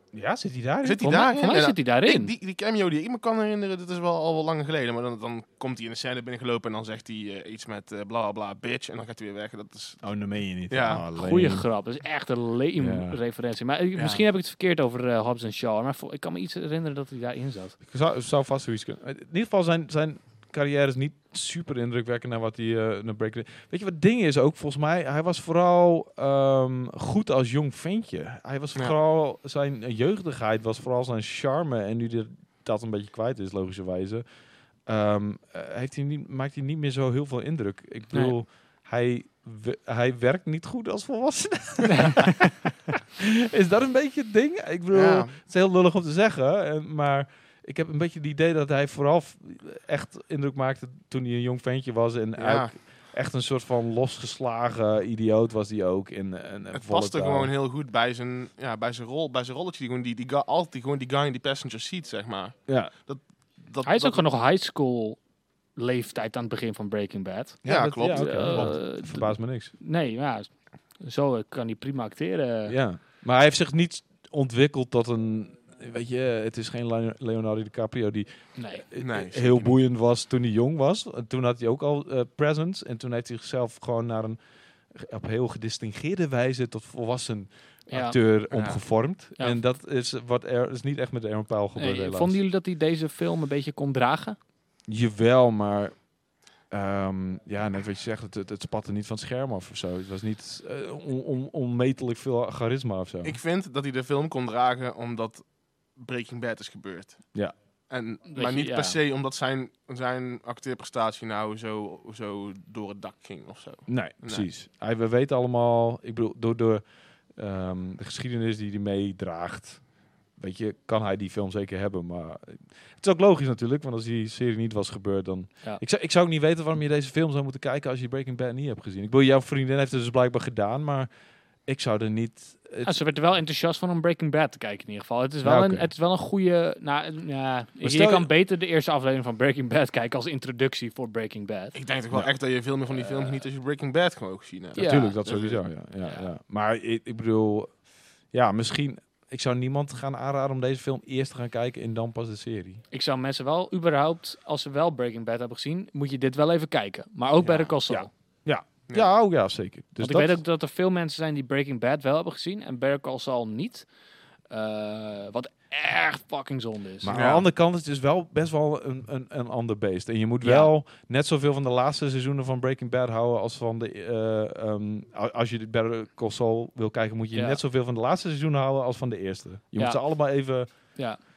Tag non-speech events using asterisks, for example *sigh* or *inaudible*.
Ja, zit hij daar? Zit hij Voor mij, daarin? voor mij En zit hij daarin. Ik- die, die cameo die ik me kan herinneren, dat is wel al wel langer geleden. Maar dan, dan komt hij in de scène binnengelopen en dan zegt hij eh, iets met eh, bla bla bla bitch. En dan gaat hij weer weg. En Dat is, Oh, dat meen je niet. Ja. Ah, lame. Goeie grap. Dat is echt een lame Ja. referentie. Maar ik- Ja. misschien heb ik het verkeerd over eh, Hobbs en Shaw. Maar vo- ik kan me iets herinneren dat hij daarin zat. Ik zou, zou vast zoiets kunnen. In ieder geval zijn, zijn carrière is niet super indrukwekkend naar wat hij eh naar Breaking Bad- Weet je wat het ding is ook? Volgens mij, hij was vooral ehm, goed als jong ventje. Hij was Ja. vooral, zijn jeugdigheid was vooral zijn charme. En nu die- dat een beetje kwijt is, logischerwijze, ehm, eh, heeft hij niet, maakt hij niet meer zo heel veel indruk. Ik Nee. bedoel, hij, we- hij werkt niet goed als volwassene. *laughs* *laughs* is dat een beetje het ding? Ik bedoel, Ja. het is heel lullig om te zeggen, eh, maar ik heb een beetje het idee dat hij vooral f- echt indruk maakte toen hij een jong ventje was en ja, ook echt een soort van losgeslagen idioot was die ook. In, en eh, het paste gewoon heel goed bij zijn, ja, bij zijn rol, bij zijn rolletje. Die, gewoon die, die guy, altijd gewoon die guy in die passenger seat, zeg maar. Ja, Dat, Hij is dat- ook gewoon nog high school leeftijd aan het begin van Breaking Bad. Ja, dat- klopt. ja, oké, Eh, klopt. d- Verbaast me niks. Nee, ja, zo eh, kan hij prima acteren. Ja. Maar hij heeft zich niet ontwikkeld tot een... Weet je, het is geen Leon- Leonardo DiCaprio die Nee. eh, Nee, eh, zeker heel niet. boeiend was toen hij jong was. Eh, Toen had hij ook al eh, presence en toen heeft hij zichzelf gewoon naar een op heel gedistingeerde wijze tot volwassen Ja. acteur Ja. omgevormd. Ja. En dat is wat er is niet echt met Aaron Paul gebeurd Hey, helaas. vonden jullie dat hij deze film een beetje kon dragen? Jawel, maar ehm, ja, net wat je zegt, het, het, het spatte niet van het scherm af of zo. Het was niet eh, on- on- onmetelijk veel charisma of zo. Ik vind dat hij de film kon dragen omdat Breaking Bad is gebeurd. Ja. En, je, maar niet ja. per se omdat zijn, zijn acteerprestatie nou zo, zo door het dak ging of zo. Nee, precies. Hij, we weten allemaal, ik bedoel, door, door ehm, de geschiedenis die hij meedraagt, weet je, kan hij die film zeker hebben. Maar het is ook logisch natuurlijk, want als die serie niet was gebeurd, dan... Ja. Ik, zou, ik zou ook niet weten waarom je deze film zou moeten kijken als je Breaking Bad niet hebt gezien. Ik bedoel, jouw vriendin heeft het dus blijkbaar gedaan, maar ik zou er niet... het- Ah, ze werd er wel enthousiast van om Breaking Bad te kijken in ieder geval. Het is wel, Ja, oké. een, het is wel een goede... Nou, ja, je, stel je- kan beter de eerste aflevering van Breaking Bad kijken als introductie voor Breaking Bad. Ik denk toch wel Ja. echt dat je veel meer van die film geniet als je Breaking Bad gewoon gezien hebt. Ja. Natuurlijk, dat Dus, sowieso. Ja, ja, ja. Maar ik, ik bedoel, ja, misschien. Ik zou niemand gaan aanraden om deze film eerst te gaan kijken en dan pas de serie. Ik zou mensen wel überhaupt, als ze wel Breaking Bad hebben gezien, moet je dit wel even kijken. Maar ook bij Ja, de Castle. ja. Ja, Ja. oh, ja zeker. Dus Want dat, ik weet ook dat er veel mensen zijn die Breaking Bad wel hebben gezien en Better Call Saul niet. Eh, wat echt fucking zonde is. Maar Ja. aan de andere kant is het dus wel best wel een, een, een ander beest. En je moet Ja. wel net zoveel van de laatste seizoenen van Breaking Bad houden als van de... eh, ehm, a- als je de Better Call Saul wil kijken, moet je Ja. net zoveel van de laatste seizoenen houden als van de eerste. Je Ja. moet ze allemaal even... ja.